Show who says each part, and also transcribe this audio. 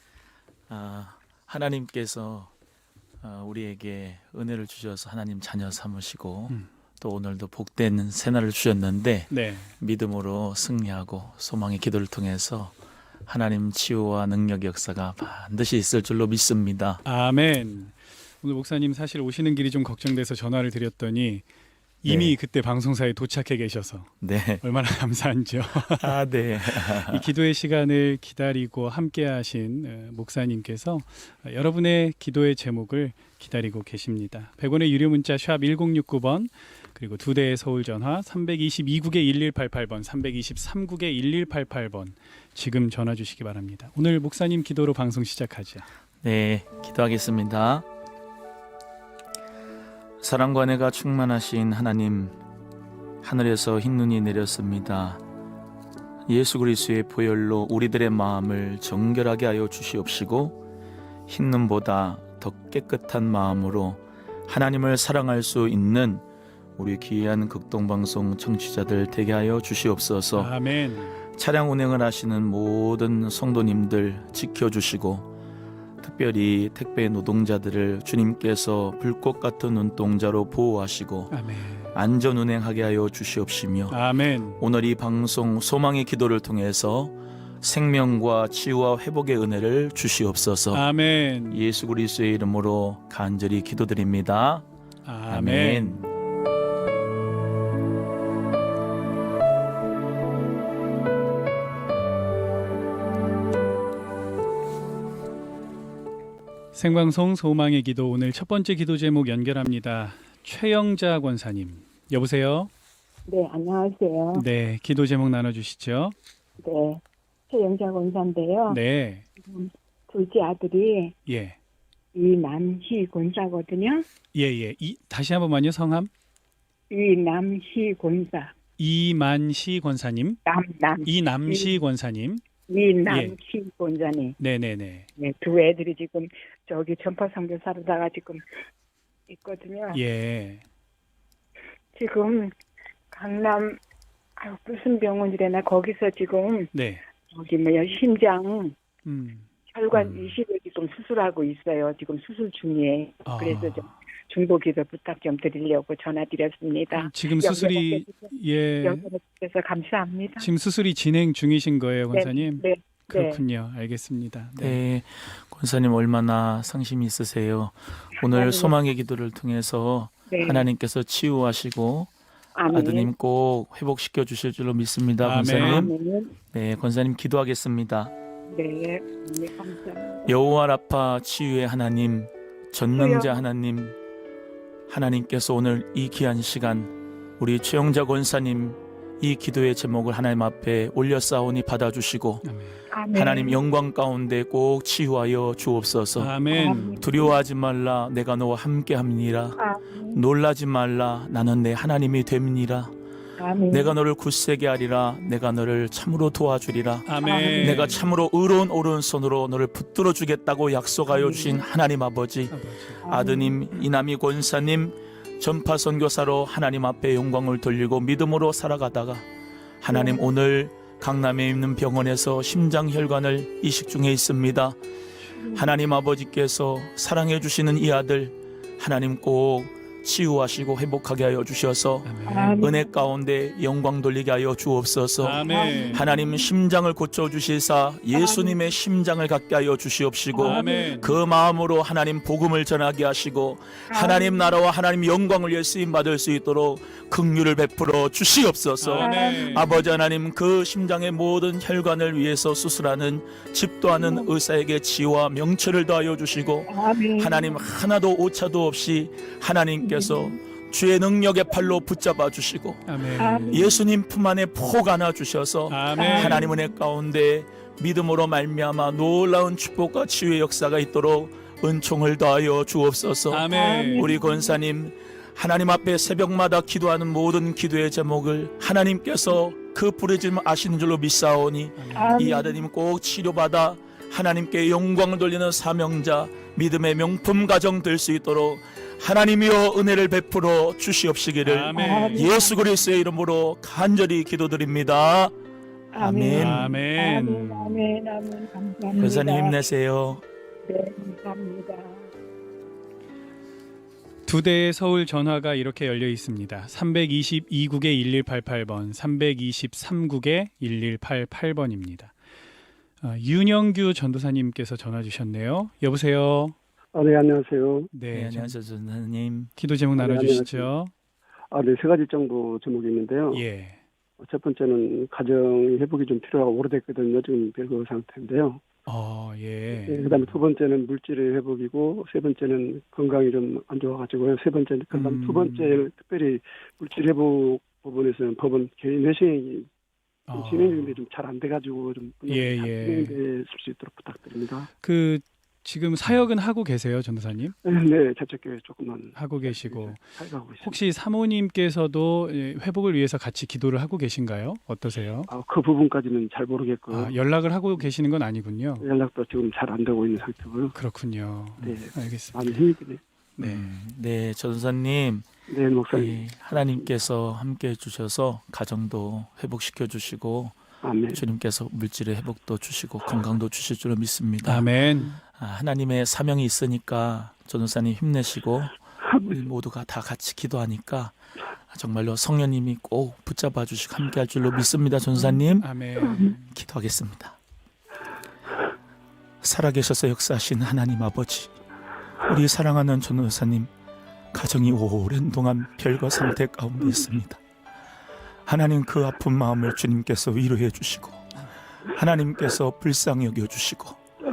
Speaker 1: 아, 하나님께서 아, 우리에게 은혜를 주셔서 하나님 자녀 삼으시고
Speaker 2: 음.
Speaker 1: 또 오늘도 복된 새날을 주셨는데
Speaker 2: 네.
Speaker 1: 믿음으로 승리하고 소망의 기도를 통해서 하나님 치유와 능력 역사가 반드시 있을 줄로 믿습니다.
Speaker 2: 아멘. 오늘 목사님 사실 오시는 길이 좀 걱정돼서 전화를 드렸더니 이미
Speaker 1: 네.
Speaker 2: 그때 방송사에 도착해 계셔서
Speaker 1: 네.
Speaker 2: 얼마나 감사한지요.
Speaker 1: 아, 네.
Speaker 2: 이 기도의 시간을 기다리고 함께하신 어, 목사님께서 어, 여러분의 기도의 제목을 기다리고 계십니다. 100원의 유료 문자 샵 1069번 그리고 두 대의 서울 전화 322국의 1188번 323국의 1188번 지금 전화 주시기 바랍니다. 오늘 목사님 기도로 방송 시작하죠.
Speaker 1: 네, 기도하겠습니다. 사랑과 은혜가 충만하신 하나님, 하늘에서 흰 눈이 내렸습니다. 예수 그리스도의 보혈로 우리들의 마음을 정결하게 하여 주시옵시고 흰 눈보다 더 깨끗한 마음으로 하나님을 사랑할 수 있는 우리 귀한 극동방송 청취자들 되게 하여 주시옵소서.
Speaker 2: 아멘.
Speaker 1: 차량 운행을 하시는 모든 성도님들 지켜주시고 특별히 택배 노동자들을 주님께서 불꽃 같은 눈동자로 보호하시고
Speaker 2: 아멘.
Speaker 1: 안전 운행하게 하여 주시옵시며
Speaker 2: 아멘.
Speaker 1: 오늘 이 방송 소망의 기도를 통해서 생명과 치유와 회복의 은혜를 주시옵소서
Speaker 2: 아멘.
Speaker 1: 예수 그리스도의 이름으로 간절히 기도드립니다.
Speaker 2: 아멘. 생방송 소망의 기도 오늘 첫 번째 기도 제목 연결합니다. 최영자 권사님. 여보세요?
Speaker 3: 네, 안녕하세요.
Speaker 2: 네, 기도 제목 나눠 주시죠.
Speaker 3: 네, 최영자 권사인데요.
Speaker 2: 네.
Speaker 3: 둘째 아들이
Speaker 2: 예.
Speaker 3: 이남희 권사거든요.
Speaker 2: 예, 예. 이 다시 한 번만요. 성함
Speaker 3: 이남희 권사.
Speaker 2: 이만시 권사님.
Speaker 3: 남, 남.
Speaker 2: 이남시 권사님.
Speaker 3: 이남희 권사님.
Speaker 2: 네, 네, 네.
Speaker 3: 네, 두 애들이 지금 저기 전파상교 살다가 지금 있거든요.
Speaker 2: 예.
Speaker 3: 지금 강남 아유, 무슨 병원이래나 거기서 지금
Speaker 2: 네.
Speaker 3: 저기 뭐야 심장
Speaker 2: 음.
Speaker 3: 혈관
Speaker 1: 음.
Speaker 3: 이식을 지금 수술하고 있어요. 지금 수술 중이에요.
Speaker 2: 아.
Speaker 3: 그래서 좀 중보 기도 부탁 좀 드리려고 전화드렸습니다.
Speaker 2: 지금 수술이 예.
Speaker 3: 감사합니다.
Speaker 2: 지금 수술이 진행 중이신 거예요, 권사님?
Speaker 3: 네, 네.
Speaker 2: 그렇군요. 알겠습니다. 네.
Speaker 1: 네, 권사님 얼마나 상심이 있으세요. 오늘
Speaker 3: 하나님.
Speaker 1: 소망의 기도를 통해서
Speaker 3: 네.
Speaker 1: 하나님께서 치유하시고
Speaker 3: 아멘.
Speaker 1: 아드님 꼭 회복시켜 주실 줄로 믿습니다.
Speaker 2: 아멘.
Speaker 1: 권사님. 네, 권사님 기도하겠습니다.
Speaker 3: 네, 네, 감사합니다.
Speaker 1: 여호와 라파 치유의 하나님, 전능자. 하나님, 하나님께서 오늘 이 귀한 시간 우리 최영자 권사님 이 기도의 제목을 하나님 앞에 올려싸오니 받아주시고
Speaker 2: 아멘.
Speaker 1: 하나님 영광 가운데 꼭 치유하여 주옵소서.
Speaker 2: 아멘.
Speaker 1: 두려워하지 말라 내가 너와 함께함이니라
Speaker 3: 아멘.
Speaker 1: 놀라지 말라 나는 내 하나님이 됨이니라
Speaker 3: 아멘.
Speaker 1: 내가 너를 굳세게 하리라 내가 너를 참으로 도와주리라
Speaker 2: 아멘.
Speaker 1: 내가 참으로 의로운 오른손으로 너를 붙들어 주겠다고 약속하여
Speaker 3: 아멘.
Speaker 1: 주신 하나님 아버지. 아드님 이남희 권사님 전파 선교사로 하나님 앞에 영광을 돌리고 믿음으로 살아가다가 하나님
Speaker 3: 네.
Speaker 1: 오늘 강남에 있는 병원에서 심장 혈관을 이식 중에 있습니다. 하나님 아버지께서 사랑해 주시는 이 아들 하나님 꼭 치유하시고 회복하게 하여 주셔서
Speaker 2: 아멘.
Speaker 1: 은혜 가운데 영광 돌리게 하여 주옵소서.
Speaker 2: 아멘.
Speaker 1: 하나님 심장을 고쳐 주시사 예수님의 심장을 갖게 하여 주시옵시고
Speaker 2: 아멘.
Speaker 1: 그 마음으로 하나님 복음을 전하게 하시고 하나님 나라와 하나님 영광을 위해 쓰임 받을 수 있도록 긍휼을 베풀어 주시옵소서.
Speaker 2: 아멘.
Speaker 1: 아버지 하나님 그 심장의 모든 혈관을 위해서 수술하는 집도하는 의사에게 지혜와 명철을 더하여 주시고
Speaker 3: 아멘.
Speaker 1: 하나님 하나도 오차도 없이 하나님 께서 주의 능력의 팔로 붙잡아 주시고
Speaker 2: 아멘.
Speaker 1: 예수님 품 안에 폭 안아 주셔서
Speaker 2: 아멘.
Speaker 1: 하나님 은혜 가운데 믿음으로 말미암아 놀라운 축복과 치유의 역사가 있도록 은총을 더하여 주옵소서.
Speaker 2: 아멘.
Speaker 1: 우리 권사님 하나님 앞에 새벽마다 기도하는 모든 기도의 제목을 하나님께서 그 부르짐 아시는 줄로 믿사오니
Speaker 3: 아멘.
Speaker 1: 이 아드님 꼭 치료받아 하나님께 영광을 돌리는 사명자 믿음의 명품 가정 될 수 있도록 하나님이여 은혜를 베풀어 주시옵시기를
Speaker 2: 아멘.
Speaker 1: 예수 그리스도의 이름으로 간절히 기도드립니다. 아멘.
Speaker 2: 아멘.
Speaker 3: 아멘. 아멘. 아멘. 감사합니다.
Speaker 1: 권사님 힘내세요.
Speaker 3: 네, 감사합니다.
Speaker 2: 두 대의 서울 전화가 이렇게 열려 있습니다. 322국의 1188번, 323국의 1188번입니다. 아, 윤영규 전도사님께서 전화 주셨네요. 여보세요.
Speaker 4: 아, 네, 안녕하세요.
Speaker 2: 네,
Speaker 1: 네,
Speaker 2: 좀
Speaker 1: 안녕하세요, 전사님.
Speaker 2: 기도 제목
Speaker 4: 네,
Speaker 2: 나눠주시죠.
Speaker 4: 아, 네, 세 가지 정도 제목이 있는데요.
Speaker 2: 예.
Speaker 4: 첫 번째는 가정 회복이 좀 필요하고 오래됐거든요. 지금 별거 상태인데요.
Speaker 2: 어, 예.
Speaker 4: 네, 그다음에 두 번째는 물질의 회복이고 세 번째는 건강이 좀 안 좋아가지고요. 세 번째는 그다음
Speaker 2: 음.
Speaker 4: 두 번째 특별히 물질 회복 부분에서는 법원 개인 회생이 좀
Speaker 2: 어,
Speaker 4: 진행 중인데 좀 잘 안 돼가지고 좀
Speaker 2: 예,
Speaker 4: 잘
Speaker 2: 예.
Speaker 4: 진행될 수 있도록 부탁드립니다.
Speaker 2: 그 지금 사역은 하고 계세요, 전도사님?
Speaker 4: 네, 네 개척교회 조금만
Speaker 2: 하고 계시고
Speaker 4: 살가고 있습니다.
Speaker 2: 혹시 사모님께서도 예, 회복을 위해서 같이 기도를 하고 계신가요? 어떠세요?
Speaker 4: 아, 그 부분까지는 잘 모르겠고
Speaker 2: 아, 연락을 하고 계시는 건 아니군요.
Speaker 4: 연락도 지금 잘 안 되고 있는 상태고요.
Speaker 2: 그렇군요.
Speaker 4: 네.
Speaker 2: 알겠습니다.
Speaker 4: 많이 힘이 드네.
Speaker 2: 네.
Speaker 1: 음, 네, 전사님.
Speaker 4: 네, 목사님.
Speaker 1: 이 하나님께서 함께 해 주셔서 가정도 회복시켜 주시고
Speaker 4: 아멘.
Speaker 1: 주님께서 물질의 회복도 주시고 건강도 주실 줄로 믿습니다.
Speaker 2: 아멘.
Speaker 1: 아, 하나님의 사명이 있으니까 전도사님 힘내시고 우리 모두가 다 같이 기도하니까 정말로 성령님이 꼭 붙잡아 주시고 함께 할 줄로 믿습니다. 전사님
Speaker 2: 아멘.
Speaker 1: 기도하겠습니다. 살아계셔서 역사하신 하나님 아버지 우리 사랑하는 전도사님 가정이 오랜 동안 별거 상태 가운데 있습니다. 하나님 그 아픈 마음을 주님께서 위로해 주시고 하나님께서 불쌍히 여겨 주시고